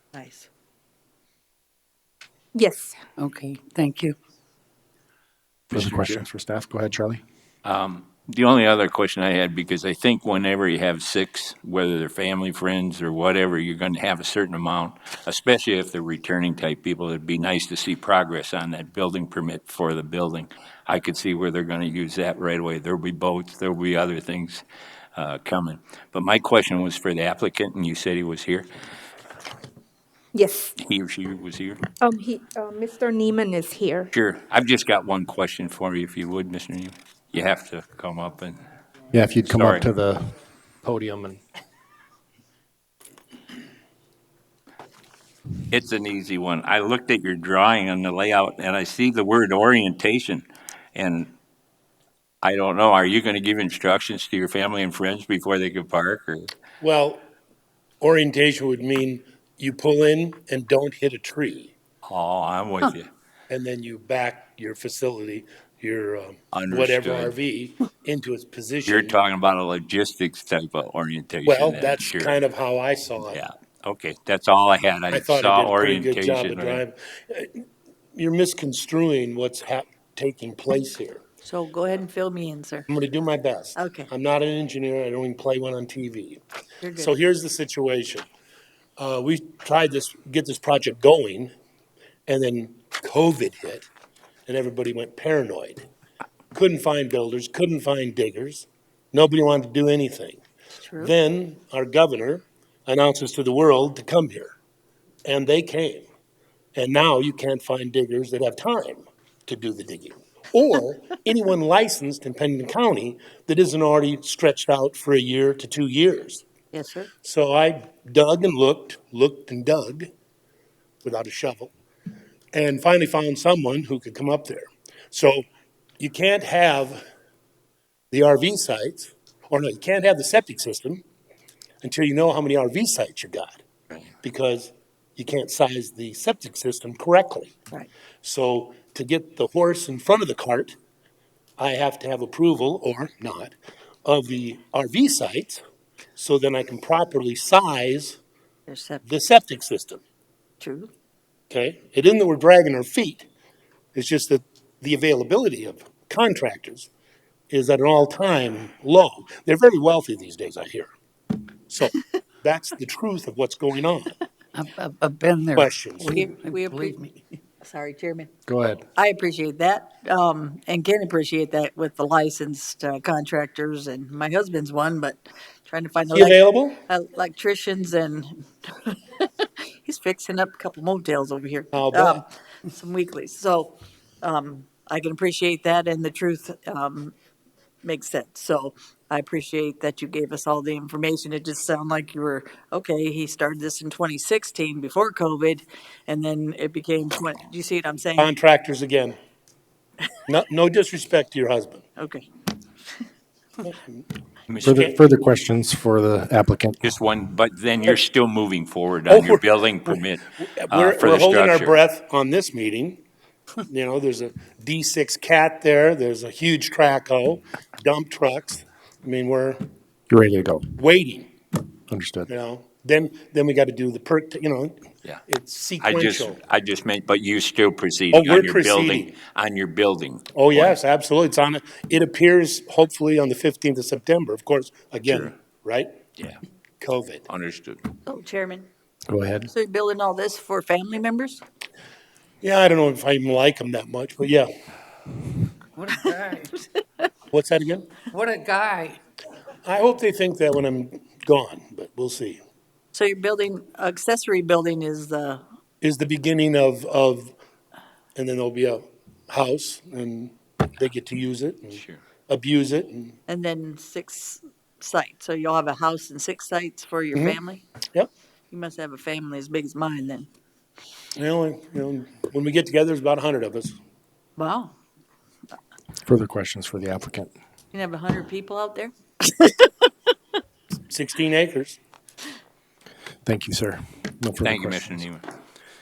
Nice. Yes. Okay, thank you. Those Mr. are Chair. questions for staff. Go ahead, Charlie. The only other question I had, because I think whenever you have six, whether they're family, friends, or whatever, you're going to have a certain amount, especially if they're returning type people, it'd be nice to see progress on that building permit for the building. I could see where they're going to use that right away. There'll be boats, there'll be other things uh, coming. But my question was for the applicant, and you said he was here. Yes. He or she was here? Um, he, uh, Mr. Neiman is here. Sure. I've just got one question for you, if you would, Mr. Neal. You have to come up and, Yeah, if you'd come Sorry. up to the podium and it's an easy one. I looked at your drawing and the layout, and I see the word orientation, and I don't know, are you going to give instructions to your family and friends before they can park, or? Well, orientation would mean you pull in and don't hit a tree, Oh, I'm with you. and then you back your facility, your um, whatever RV, into its position. You're talking about a logistics type of orientation. well, then, that's sure. kind of how I saw it. Yeah, okay, that's all I had. I I thought saw I did a pretty good job orientation. of right? driving. Uh, You're misconstruing what's hap- taking place here. So go ahead and fill me in, sir. I'm going to do my best. Okay. I'm not an engineer. I don't even play one on TV. You're good. So here's the situation. Uh, we tried this, get this project going, and then COVID hit, and everybody went paranoid. Couldn't find builders, couldn't find diggers. Nobody wanted to do anything. True. Then our governor announces to the world to come here, and they came. And now you can't find diggers that have time to do the digging, or anyone licensed in Pennington County that isn't already stretched out for a year to two years. Yes, sir. So I dug and looked, looked and dug without a shovel, and finally found someone who could come up there. So you can't have the RV sites, or no, you can't have the septic system until you know how many RV sites you got because you can't size the septic system correctly. Right. So to get the horse in front of the cart, I have to have approval or not of the RV sites so then I can properly size There's septic. the septic system. True. Okay? It isn't that we're dragging our feet. It's just that the availability of contractors is at an all-time low. They're very wealthy these days, I hear. So that's the truth of what's going on. I've, I've- I've been there. Questions? We, I we, Believe appre- me. sorry, Chairman. go ahead. I appreciate that, um, and can appreciate that with the licensed uh, contractors, and my husband's one, but trying to find the You elec- available? electricians and he's fixing up a couple motels over here. I'll Um, Some weeklies, so, um, I can appreciate that and the truth, um, makes sense. So I appreciate that you gave us all the information. It just sounded like you were, okay, he started this in twenty sixteen before COVID, and then it became, what, do you see what I'm saying? Contractors again. No, no disrespect to your husband. Okay. Further, further questions for the applicant. Just one, but then you're still moving forward Oh, on your we're- building permit uh, We're, for the we're holding our structure. breath on this meeting. You know, there's a D6 cat there, there's a huge track hoe, dump trucks. I mean, we're You're ready to go. waiting, you Understood. know? Then, then we got to do the perk, you know, Yeah. it's I just, sequential. Oh, I just meant, but you still proceeding we're on your building, proceeding. on your building. Oh, yes, absolutely. It's on, it appears hopefully on the 15th of September, of course, again, right? Yeah, COVID. understood. Oh, Chairman, Go ahead. so you're building all this for family members? Yeah, I don't know if I even like them that much, but yeah. What a guy. What's that again? What a guy. I hope they think that when I'm gone, but we'll see. So your building, accessory building is the, Is the beginning of, of, and then there'll be a house and they get to use it and Sure. abuse it and, and then six sites, so you'll have a house and six sites for your family? yep. You must have a family as big as mine then. You know, you know, when we get together, there's about a hundred of us. Wow, Further questions for the applicant. you have a hundred people out there? Sixteen acres. Thank you, sir. No further Thank you, questions. Mr. Neiman.